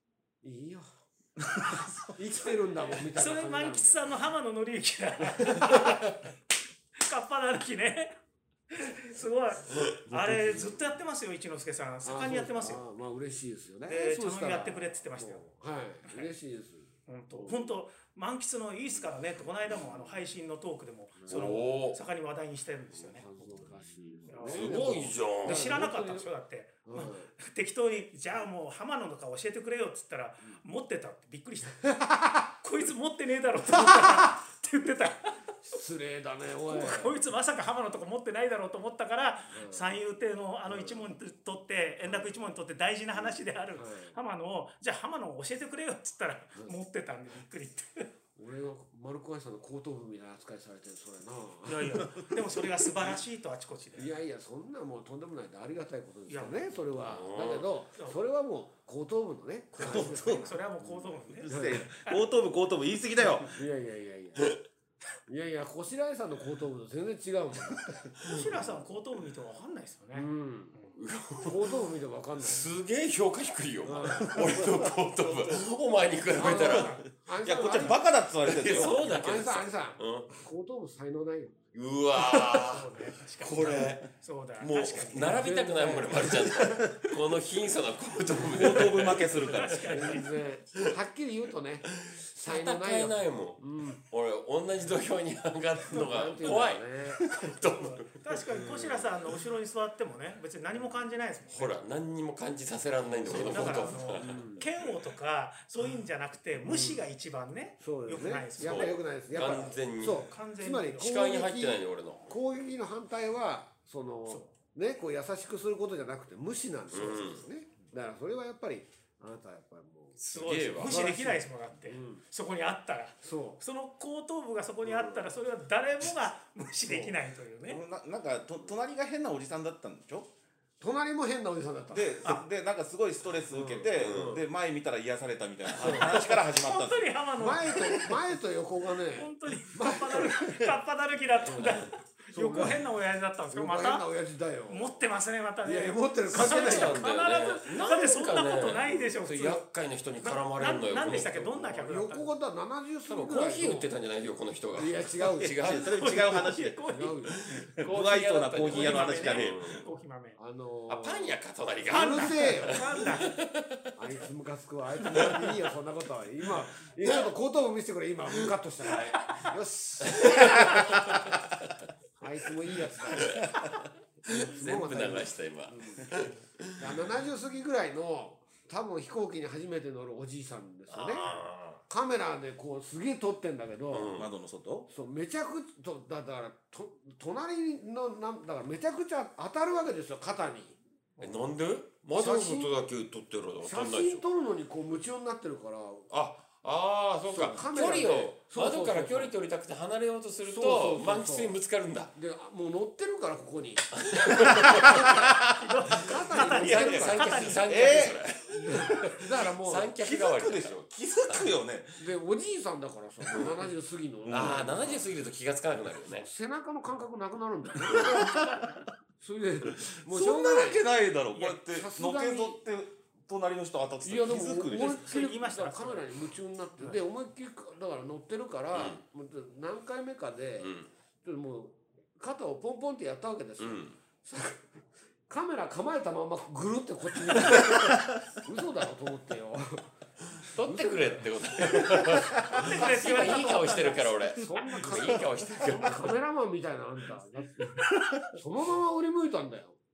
「いいよ生きてるんだもん」みたいなそれ感じな満の喫さんの浜野紀之 だカッパの歩きねすごいあれずっとやってますよ一之輔さん盛んにやってますよああまあ嬉しいですよねでそうした頼みらやってくれって言ってましたよもうはい嬉しいです本当本当満喫のいいっすからねってこの間もあの配信のトークでもそのおお。盛んに話題にしてるんですよね恥ずかしいーすごいじゃでん。知らなかったんですよだってはい適当に「じゃあもう浜野の顔教えてくれよ」っつったら「持ってた」ってびっくりした こいつ持ってねえだろって思ったらって言ってた失礼だねおい こいつまさか浜のとこ持ってないだろうと思ったから、三遊亭のあの一問取って円楽一問取って大事な話である、はい浜野をじゃあ浜野を教えてくれよっつったら、持ってたんでびっくりって俺が丸子愛さんの後頭部みたいな扱いされてるそれいなやいやでもそれが素晴らしいとあちこちでいやいやそんなもうとんでもないんでありがたいことですよねそれはうんだけどそれはもう後頭部のね後頭それはもう行動もねうるせえな後頭部後頭部言い過ぎだよいやいやいやいや。いやいや、こしらえさんの後頭部と全然違うもん。平さん後頭部見ても分かんないですよね、うん。後頭部見てわかんない。すげえ評価低いよ。俺の後頭部。お前に比べたら。あんいやさんこっちはバカだって言われているんやですよそうだけあんどささん、あ。んさん、う後頭部才能ないよ。ん。うわそうね確かー。にこれ。そうだもう確かに並びたくないもん俺丸ちゃんとこの貧相な後頭後部で頭部負けするから全然。はっきり言うとね、才能な戦いえよ。ないもんうん。俺同じ土俵に上がるのがなんてうんだ怖いろうね。確かに小白さんの後ろに座ってもね別に何も感じないですもんねほら何にも感じさせらんないんだ俺のだ後から頭あ部の嫌悪とかそういうんじゃなくて無視が一番ね、そうでよすくないねです。やよっぱ良くないです。やっぱ完全にそう。完全つにまり視界に入ってない攻撃よ俺の攻撃の反対はそのそねこう優しくすることじゃなくて無視なんですよねう、だからそれはやっぱりあなたはやっぱりもうすごいすげえわ無視できないですもんだって、んそこにあったらそその後頭部がそこにあったらそれは誰もが無視できないというねななんかと隣が変なおじさんだったんでしょう隣も変なおじさんだったででなんかすごいストレス受けて、うんで前見たら癒されたみたいな話から始まったんです本当 よに浜野前と前と横がね 本当にカッパだるきカッパだるきだったんだそう横変な親父だったんですけどま横変なた親父だよ持ってますねまたいねや持ってる関係ないじゃん そうなんだよね必ずだってそんなことないでしょそう普通厄介な人に絡まれなるのよなんこの人でしたっけどんな客だった横がだ70多過分ぎコぐらーいのヒー売ってたんじゃないよこの人がいや 違う違う違うそれ違う話でコーヒ違ーうよ不愛想なコーヒー屋の話じゃねえよコーヒー豆あのー、あパン屋か隣がパうンるだせえよなんだあいつムカつくわあいつムカつくいいよそんなことは今今ちょっと後頭部見せてくれ今ムカッとしたからよ しあいつもいいやつだ全部流した今70過ぎぐらいの多分飛行機に初めて乗るおじいさんですよねあカメラでこうすげえ撮ってんだけど、うん窓の外そうめちゃくちゃだだからと隣のなんだからめちゃくちゃ当たるわけですよ肩ーにえなんで窓の外だけ撮ってるの写撮んないでしょ真撮るのにこう夢中になってるからあああそうかそうカメ距ラ離でをそうそうそう窓から距離取りたくて離れようとするそうそうそうとそう満喫にぶつかるんだであもう乗ってるからこ こに三脚肩にやる肩に乗ってるから三脚それだからも三う脚気代わづくりでしょ気づくよねでおじいさんだからさもう70過ぎのああ70過ぎると気がつかなくなるよね背中の感覚なくなるんだよ それでもうしそょんうながわないけないだろこうやっていやさすのがにけぞって隣の人当たってたいらや気でもづく俺でしょ俺っきり言いましただからカメラに夢中になって、で思いっきりだから乗ってるから、もう何回目かで、うんちょっともう肩をポンポンってやったわけですうよ、んカメラ構えたままぐるってこっち見て 嘘だろと思ってよ撮ってくれってことこれすいません今いい顔してるから俺そんなカ今いい顔してるからカメラマンみたいなあんただってそのまま俺向いたんだよ